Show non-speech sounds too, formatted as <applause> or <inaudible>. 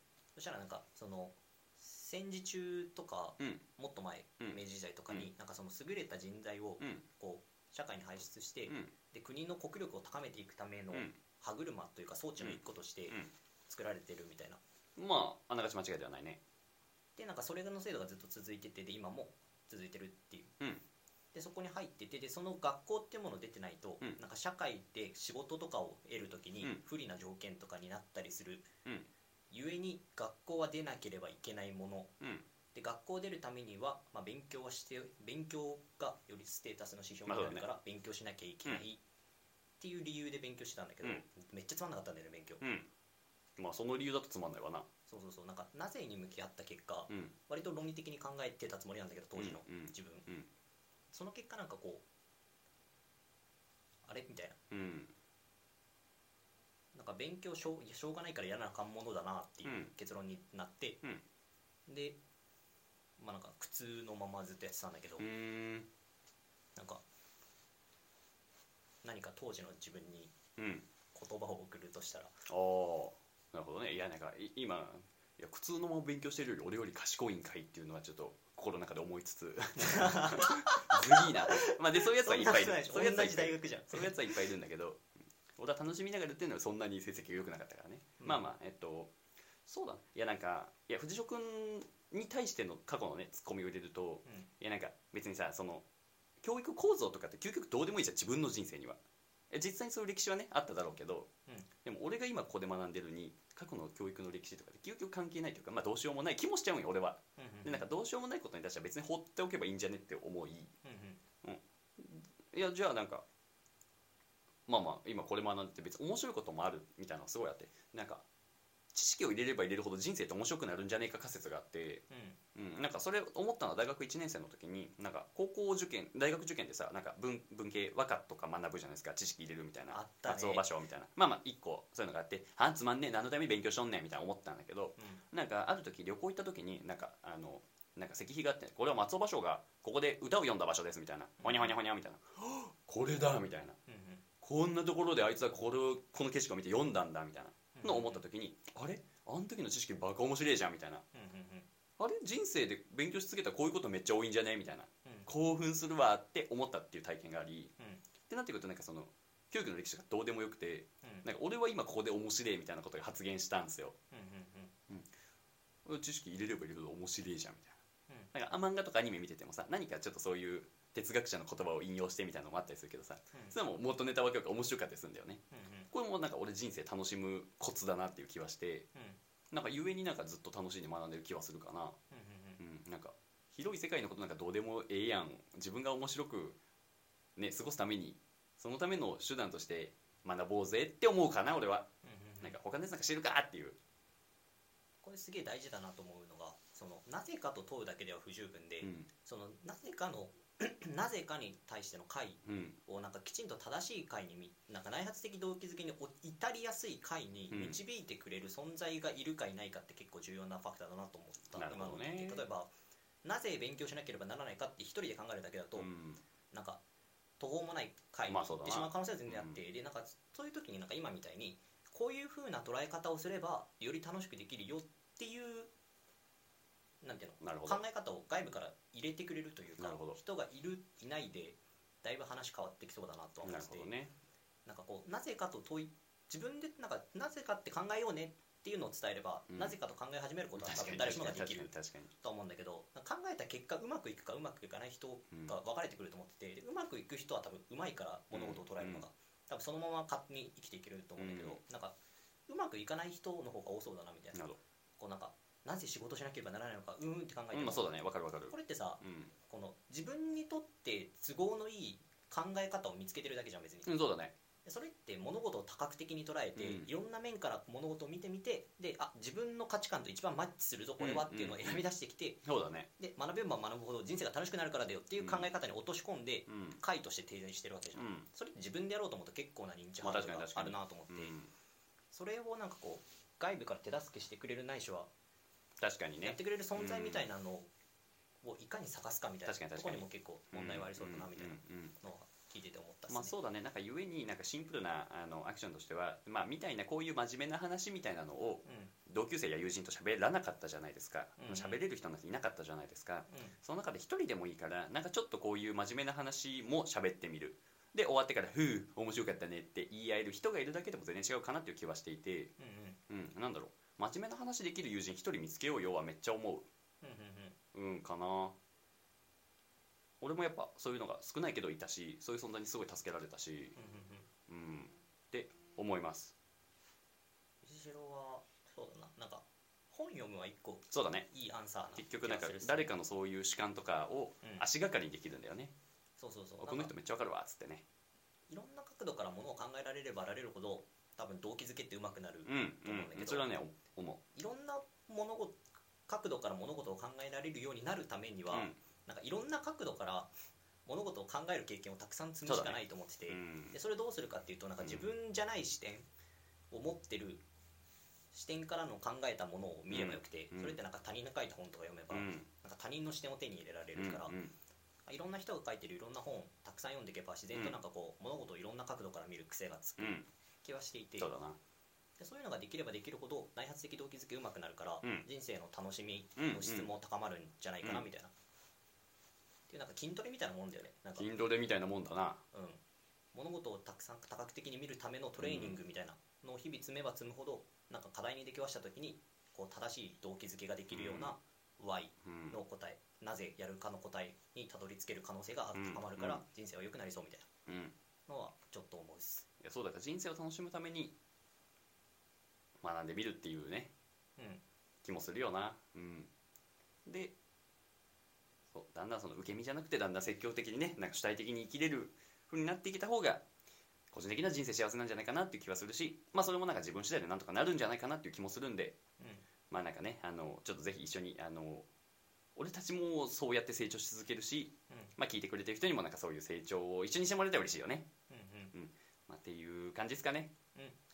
そしたらなんかその戦時中とか、うん。もっと前、うん。明治時代とかに、なんかその優れた人材をうん。こう社会に輩出して、うん。で国の国力を高めていくためのうん。歯車というか装置の一個としてうん。作られてるみたいなまああながち間違いではないね。でなんかそれの制度がずっと続いててで今も続いてるっていう、うん。でそこに入っててでその学校ってもの出てないと、うん。なんか社会で仕事とかを得るときにうん。不利な条件とかになったりする、うん。ゆえに学校は出なければいけないもの。うん。で学校出るためには、まあ、勉強はして勉強がよりステータスの指標になるから勉強しなきゃいけないっていう理由で勉強してたんだけど、うん。めっちゃつまんなかったんだよね勉強、うんまあその理由だとつまんないわな。そうそうそう。なんかなぜに向き合った結果、うん。割と論理的に考えてたつもりなんだけど当時のうんうん。自分、うん。その結果なんかこうあれ？みたいな。うん。なんか勉強しょういやしょうがないから嫌なあかんものだなっていううん結論になって、でまあなんか苦痛のままずっとやってたんだけど、うーん。なんか何か当時の自分にうん。言葉を送るとしたらああなるほどね。いやなんかい今いや苦痛のまま勉強してるより俺より賢いんかいっていうのはちょっと心の中で思いつつ。ずるいな。<laughs> まあでそういうやつはいっぱいいる。そういうやつはいっぱいいる同じ大学じゃん。そういうやつはいっぱいいるんだけど。俺は楽しみながらやってるのはそんなに成績が良くなかったからね、うん。まあまあえっとそうだいやなんかいや藤代君に対しての過去のねツッコミを入れるとうん。いやなんか別にさその教育構造とかって究極どうでもいいじゃん。自分の人生には。え実際にそういう歴史はねあっただろうけど、うん。でも俺が今ここで学んでるに過去の教育の歴史とかで究極関係ないというかまあどうしようもない気もしちゃうんよ俺は。うんうんでなんかどうしようもないことに対しては別に放っておけばいいんじゃねって思いうん。うん。いやじゃあなんかまあまあ今これ学んでて別に面白いこともあるみたいなのがすごいあってなんか知識を入れれば入れるほど人生って面白くなるんじゃねえか仮説があって、うんうん、なんかそれ思ったのは大学1年生の時になんか高校受験大学受験でさなんか文文系和歌とか学ぶじゃないですか知識入れるみたいな。あったね。松尾芭蕉みたいな。まあまあ一個そういうのがあって「あんつまんねえ何のために勉強しとんねん」みたいな思ったんだけどうん。なんかある時旅行行った時になんかあのなんか石碑があってこれは松尾芭蕉がここで歌を読んだ場所ですみたいな。ほにゃほにゃほにゃみたいな。<gasps> これだみたいな。うんうん。こんなところであいつはこれをこの景色を見て読んだんだみたいなのを思った時にあれ？あの時の知識バカ面白いじゃんみたいな。あれ？人生で勉強し続けたらこういうことめっちゃ多いんじゃね？みたいな。うん。興奮するわって思ったっていう体験がありうん。ってなってくるとなんかその教育の歴史がどうでもよくてうん。なんか俺は今ここで面白いみたいなことが発言したんですよ。知識入れれば入れるほど面白いじゃんみたいうん。ななんか漫画とかアニメ見ててもさ何かちょっとそういう哲学者の言葉を引用してみたいなのもあったりするけどさ。うん。それはもう元ネタ分けるから面白かったりするんだよね。うんこれもなんか俺人生楽しむコツだなっていう気はしてうんなんか故になんかずっと楽しんで学んでる気はするかな。うんうんうん。なんか広い世界のことなんかどうでもええやん。自分が面白くね過ごすためにそのための手段として学ぼうぜって思うかな俺は。うんうんなんか他のやつなんか知るかっていう。これすげえ大事だなと思うのがそのなぜかと問うだけでは不十分で、うん。そのなぜかの <clears throat> なぜかに対しての解うん。をなんかきちんと正しい解にみなんか内発的動機づけにお至りやすい解にうん。導いてくれる存在がいるかいないかって結構重要なファクターだなと思った。ね。今の聞いて例えばなぜ勉強しなければならないかって一人で考えるだけだと、うん。なんか途方もない回にな。行ってしまう可能性は全然あって、でなんかそういう時になんか今みたいにこういう風な捉え方をすればより楽しくできるよっていうなんていうの考え方を外部から入れてくれるというか人がいるいないでだいぶ話変わってきそうだなとは思なっててるほどね。なんかこうなぜかと問い自分でなんかなぜかって考えようねっていうのを伝えれば、うん。なぜかと考え始めることは多分誰しもができると思うんだけど考えた結果うまくいくかうまくいかない人が分かれてくると思ってて、でうまくいく人は多分うまいから物事を捉えるのが、多分そのまま勝手に生きていけると思うんだけど、うん。なんかうまくいかない人の方が多そうだなみたいな。こうなんかなぜ仕事しなければならないのかうーんって考えてどうんまあそうだね。わかるわかる。これってさうん。この自分にとって都合のいい考え方を見つけてるだけじゃん別に、うんそうだね。でそれって物事を多角的に捉えて、うん。いろんな面から物事を見てみてであ自分の価値観と一番マッチするぞこれはっていうのを選び出してきて、そうだね。で学べば学ぶほど人生が楽しくなるからだよっていう考え方に落とし込んで、うん。解として提示してるわけじゃん、うん。それ自分でやろうと思うと結構な認知まあハードルがあるなと思って、うん。それをなんかこう外部から手助けしてくれるないしは確かにね。やってくれる存在みたいなのをいかに探すかみたいなところにも結構問題はありそうだなみたいなのは聞いてて思ったっすね、まあそうだね。なんかゆえになんかシンプルなあのアクションとしてはまあみたいなこういう真面目な話みたいなのをうん。同級生や友人と喋らなかったじゃないですか。うん喋、れる人なんていなかったじゃないですか。うん。その中で一人でもいいからなんかちょっとこういう真面目な話も喋ってみる。で終わってから「ふう面白かったね」って言い合える人がいるだけでも全然違うかなっていう気はしていて。うんうん。うん。なんだろう真面目な話できる友人一人見つけようよはめっちゃ思う。んうんううんかな。俺もやっぱそういうのが少ないけどいたしそういう存在にすごい助けられたし。うん。うんうんうんって思います。藤代はそうだななんか本読むは一個そうだね。いいアンサーな結局なんか誰かのそういう主観とかをうん。足がかりにできるんだよね、そうそうそう。この人めっちゃわかるわっつってね。いろんな角度からものを考えられればられるほど多分動機づけってうまくなる、うんと思うんだけど。うん。それはねお思いろんな物事角度から物事を考えられるようになるためには、ううん。なんかいろんな角度から物事を考える経験をたくさん積むしかないと思ってて。そ,、うんでそれどうするかっていうとなんか自分じゃない視点を持ってる視点からの考えたものを見ればよくて、うん。それってなんか他人の書いた本とか読めば、うん。なんか他人の視点を手に入れられるから、うん。いろんな人が書いてるいろんな本をたくさん読んでいけば自然となんかこう、物事をいろんな角度から見る癖がつくうん。気はしていて、そうだなでそういうのができればできるほど内発的動機づけうまくなるから、うん。人生の楽しみうんの質も高まるんじゃないかなうん。みたいな、っていうなんか筋トレみたいなもんだよね。なんか、筋トレみたいなもんだな。うん、物事をたくさん多角的に見るためのトレーニングみたいなのを日々積めば積むほどなんか課題に出くわした時にこう正しい動機づけができるような Y うん。の答え、なぜやるかの答えにたどり着ける可能性がうん。高まるからうん。人生は良くなりそうみたいうん。いなのはちょっと思うっす。やそうだから人生を楽しむために学んでみるっていうねうん気もするよな。うん。でそうだんだんその受け身じゃなくてだんだん積極的にねなんか主体的に生きれる風になってきた方が個人的な人生幸せなんじゃないかなっていう気はするし、まあ、それもなんか自分次第でなんとかなるんじゃないかなっていう気もするんで、うん。まあなんかねあのちょっとぜひ一緒にあの俺たちもそうやって成長し続けるし、うん。まあ、聞いてくれてる人にもなんかそういう成長を一緒にしてもらえたら嬉しいよね、うんうん。まあ、っていう感じですかね、うん